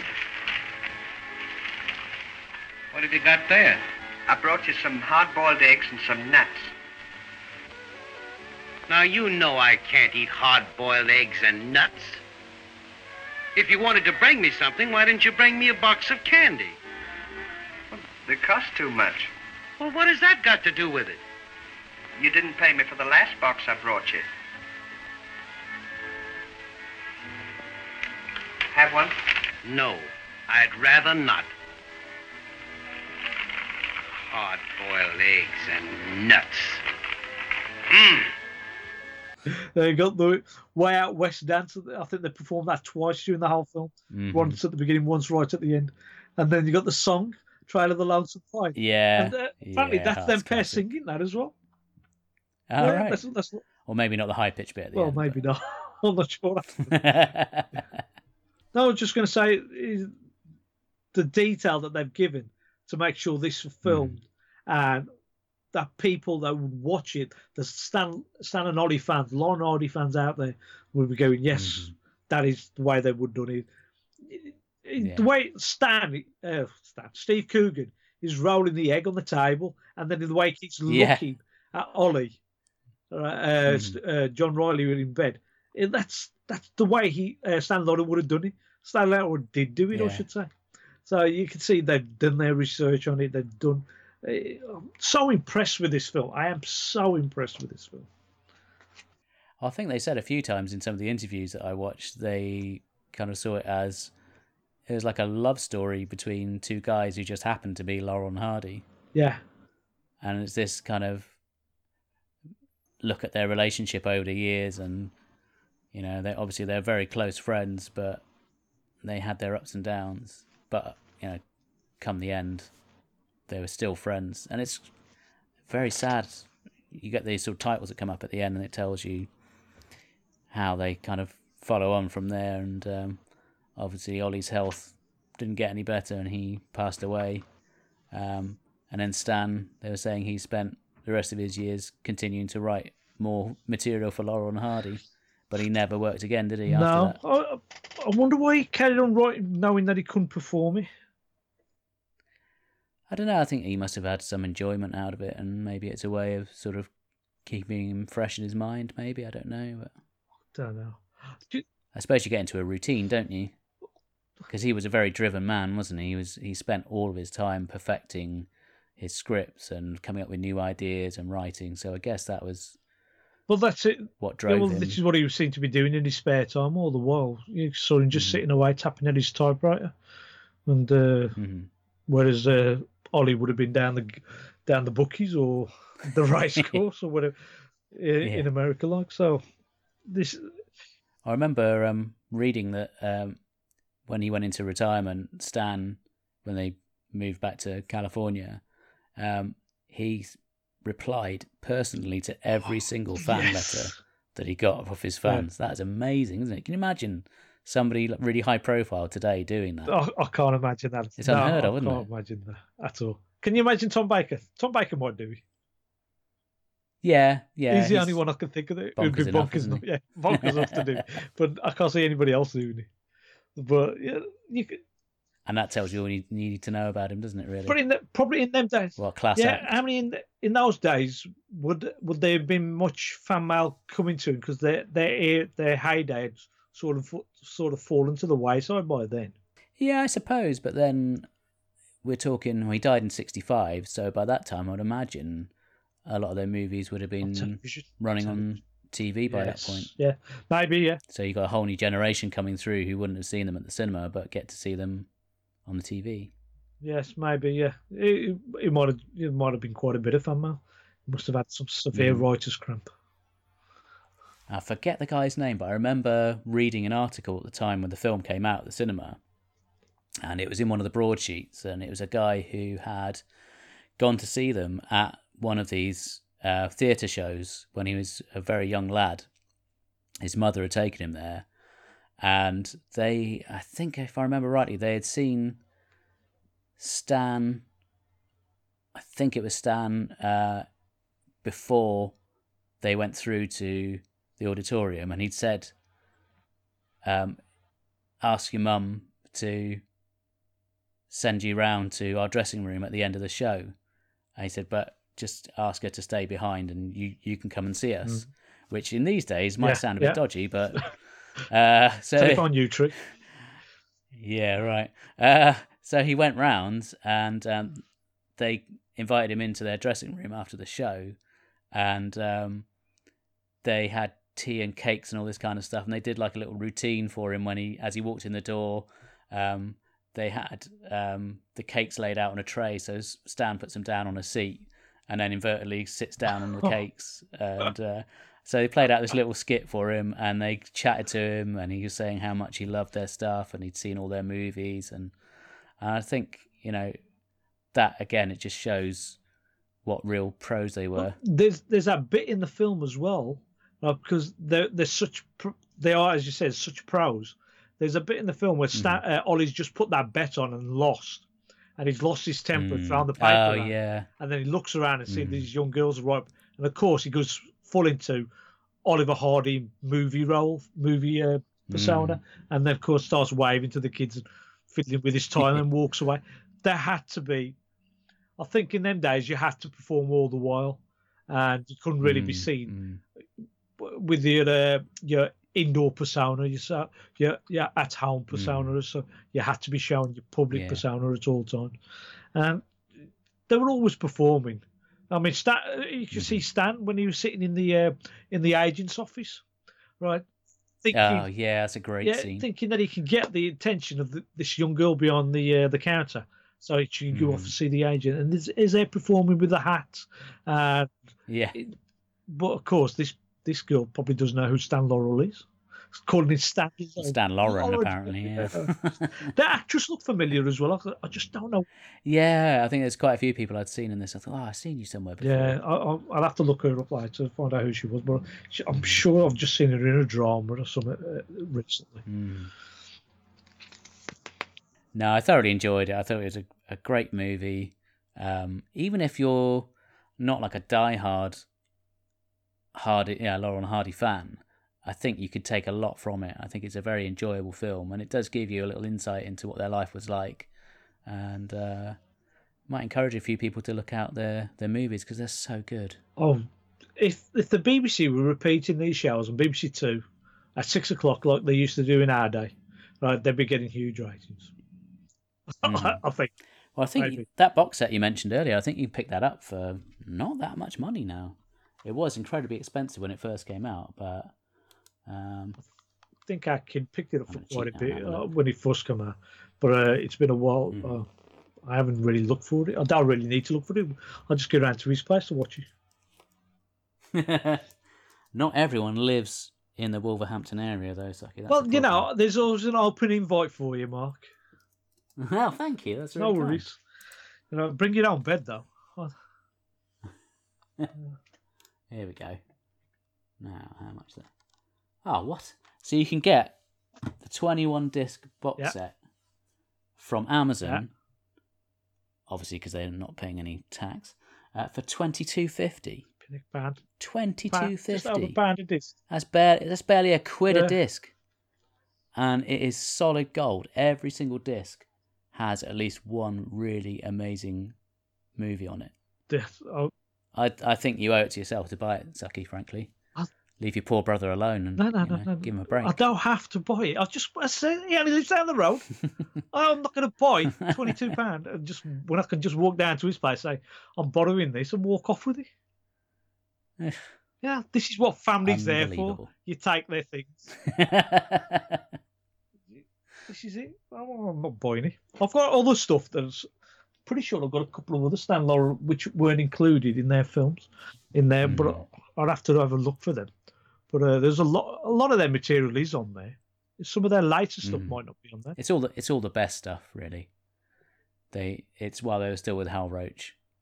What have you got there? I brought you some hard-boiled eggs and some nuts. Now, you know I can't eat hard-boiled eggs and nuts. If you wanted to bring me something, why didn't you bring me a box of candy? They cost too much. Well, what has that got to do with it? You didn't pay me for the last box I brought you. Have one? No, I'd rather not. Hard-boiled eggs and nuts. Mmm. They got the way out west dance. I think they performed that twice during the whole film. Mhm. Once at the beginning, once right at the end, and then you got the song "Trail of the Lonesome Pine." Yeah. and uh, apparently yeah, that's them pair singing that as well. All Yeah, right. that's, that's, Or maybe not the high pitch bit at the well, end. maybe not. I'm not sure. No, I was just going to say the detail that they've given to make sure this was filmed and that people that would watch it, the Stan, Stan and Ollie fans, Lon Ollie fans out there, would be going, yes, Mhm. that is the way they would have done it. It- it- Yeah. The way Stan, uh, Stan, Steve Coogan is rolling the egg on the table, and then the way he keeps Yeah. looking at Ollie, uh, uh, Mhm. uh, John Reilly in bed. That's that's the way he uh, Stan Laurel would have done it. Stan Laurel did do it, I should say. So you can see they've done their research on it. They've done. I'm so impressed with this film. I am so impressed with this film. I think they said a few times in some of the interviews that I watched, they kind of saw it as it was like a love story between two guys who just happened to be Laurel and Hardy. Yeah, And it's this kind of look at their relationship over the years and you know, they obviously they're very close friends, but they had their ups and downs. But, you know, come the end, they were still friends. And it's very sad. You get these sort of titles that come up at the end and it tells you how they kind of follow on from there. And um, obviously, Ollie's health didn't get any better and he passed away. Um, and then Stan, they were saying he spent the rest of his years continuing to write more material for Laurel and Hardy, but he never worked again, did he? After no, that? I, I wonder why he carried on writing, knowing that he couldn't perform it. I don't know. I think he must have had some enjoyment out of it, and maybe it's a way of sort of keeping him fresh in his mind. Maybe I don't know, but Don't know. Do- I suppose you get into a routine, don't you? Because he was a very driven man, wasn't he? He was. He spent all of his time perfecting his scripts and coming up with new ideas and writing. So I guess that was Well, that's it. what Yeah, well, him. this is what he seemed to be doing in his spare time all the while. You saw him just Mhm. sitting away, tapping at his typewriter, and uh, Mhm. whereas uh, Ollie would have been down the down the bookies or the race course or whatever in, in America, like so. This I remember um, reading that um, when he went into retirement, Stan, when they moved back to California, um, he replied personally to every single fan Yes. letter that he got off his Yeah. fans. That is amazing, isn't it? Can you imagine somebody really high profile today doing that. I, I can't imagine that. It's unheard of, I can't it? imagine that at all. Can you imagine Tom Baker? Tom Baker might do it. Yeah, yeah. he's the only one I can think of that who'd be bonkers enough, bonkers isn't enough. Yeah, bonkers enough to do. But I can't see anybody else doing it. But yeah, you could, And that tells you all you need to know about him, doesn't it? Really? but in the, probably in them days. Well, class yeah, act? how many in in those days would would there have been much fan mail coming to him because their their their heyday sort of sort of fallen to the wayside by then. Yeah, I suppose. But then we're talking. Well, he died in '65, so by that time, I'd imagine a lot of their movies would have been television. running television. on TV by Yes. that point. Yeah, maybe yeah. So you got a whole new generation coming through who wouldn't have seen them at the cinema, but get to see them on the TV. Yes, maybe, yeah. It, it might have it might have been quite a bit of fan mail. Must have had some severe Mm. writer's cramp. I forget the guy's name, but I remember reading an article at the time when the film came out at the cinema, and it was in one of the broadsheets, and it was a guy who had gone to see them at one of these uh, theatre shows when he was a very young lad. His mother had taken him there, and they, I think, if I remember rightly, they had seen Stan. I think it was Stan uh, before they went through to the auditorium, and he'd said, um, "Ask your mum to send you round to our dressing room at the end of the show." And he said, "But just ask her to stay behind, and you you can come and see us." Which in these days might Yeah, sound a bit yeah. dodgy, but uh, so Take on you, Trick. yeah, right. Uh, so he went round and um, they invited him into their dressing room after the show, and um, they had tea and cakes and all this kind of stuff. And they did like a little routine for him when he, as he walked in the door. Um, they had um, the cakes laid out on a tray, so Stan puts them down on a seat, and then invertedly sits down on the cakes. And uh, so they played out this little skit for him, and they chatted to him, and he was saying how much he loved their stuff, and he'd seen all their movies, and, and I think you know that again, it just shows what real pros they were. There's there's that bit in the film as well, uh, because they're they're such pr- they are as you said such pros. There's a bit in the film where Stan, Mm-hmm. uh, Ollie's just put that bet on and lost, and he's lost his temper, Mm. found the paper, Oh yeah, and then he looks around and sees Mm. these young girls are right, and of course he goes full into Oliver Hardy movie role, movie uh, persona, and then of course starts waving to the kids and fiddling with his time and walks away. There had to be, I think, in them days you had to perform all the while, and you couldn't really be Mm, seen mm. With your uh, your indoor persona, your your your at home persona. So you had to be showing your public Yeah. persona at all times, and they were always performing. I mean, Stan, you can see Stan when he was sitting in the uh, in the agent's office, right? Thinking, Oh yeah, that's a great yeah, scene. thinking that he can get the attention of the, this young girl behind the uh, the counter, so he can go off and see the agent. And is, is there performing with the hat? Uh, Yeah, but of course, this this girl probably doesn't know who Stan Laurel is. It's calling him Stan. Stan Lauren, apparently. Yeah. The actress looked familiar as well. I, I just don't know. yeah, I think there's quite a few people I'd seen in this. I thought, oh, I've seen you somewhere before. Yeah, I, I'll, I'll have to look her up later to find out who she was. But she, I'm sure I've just seen her in a drama or something uh, recently. Mm. No, I thoroughly enjoyed it. I thought it was a, a great movie. Um, even if you're not like a diehard Hardy, yeah, Laurel Hardy fan, I think you could take a lot from it. I think it's a very enjoyable film, and it does give you a little insight into what their life was like, and uh, might encourage a few people to look out their their movies because they're so good. Oh, if if the BBC were repeating these shows on BBC Two at six o'clock like they used to do in our day, right, they'd be getting huge ratings. Mhm. I think. Well, I think you- that box set you mentioned earlier, I think you can pick that up for not that much money now. It was incredibly expensive when it first came out, but um, I think I kid picked it up for gonna quite a cheat now and bit uh, when it first came out, but uh, it's been a while. Mhm. Uh, I haven't really looked for it. I don't really need to look for it. I'll just go around to his place to watch it. not everyone lives in the Wolverhampton area, though. Saki. That's well, you know, there's always an open invite for you, Mark. well, thank you. That's really no kind. worries. You know, bring your own bed though. Here we go. Now, how much there? Oh, what? So you can get the 21 disc box Yeah. set from Amazon, obviously because they're not paying any tax, uh, for 22.50. Pinnock band. Twenty Band- two Just over fifty. band it is. That's barely that's barely a quid Yeah. a disc, and it is solid gold. Every single disc has at least one really amazing movie on it. Death. Oh, I I think you owe it to yourself to buy it, Sucky. Frankly, I- leave your poor brother alone and no, no, you know, no. give him a break. I don't have to buy it. I just I say he lives down the road. I'm not going to buy twenty two pound and just when I can just walk down to his place, say I'm borrowing this and walk off with it. Yeah, this is what family's there for. You take their things. This is it. Oh, I'm not buying it. I've got other stuff that's pretty sure I've got a couple of other Stan Laurel which weren't included in their films, in there, but Mm. I'd have to have a look for them. But uh, there's a lot, a lot of their material is on there. Some of their later stuff Mm. might not be on there. it's all the it's all the best stuff, really. They it's while they were still with Hal Roach.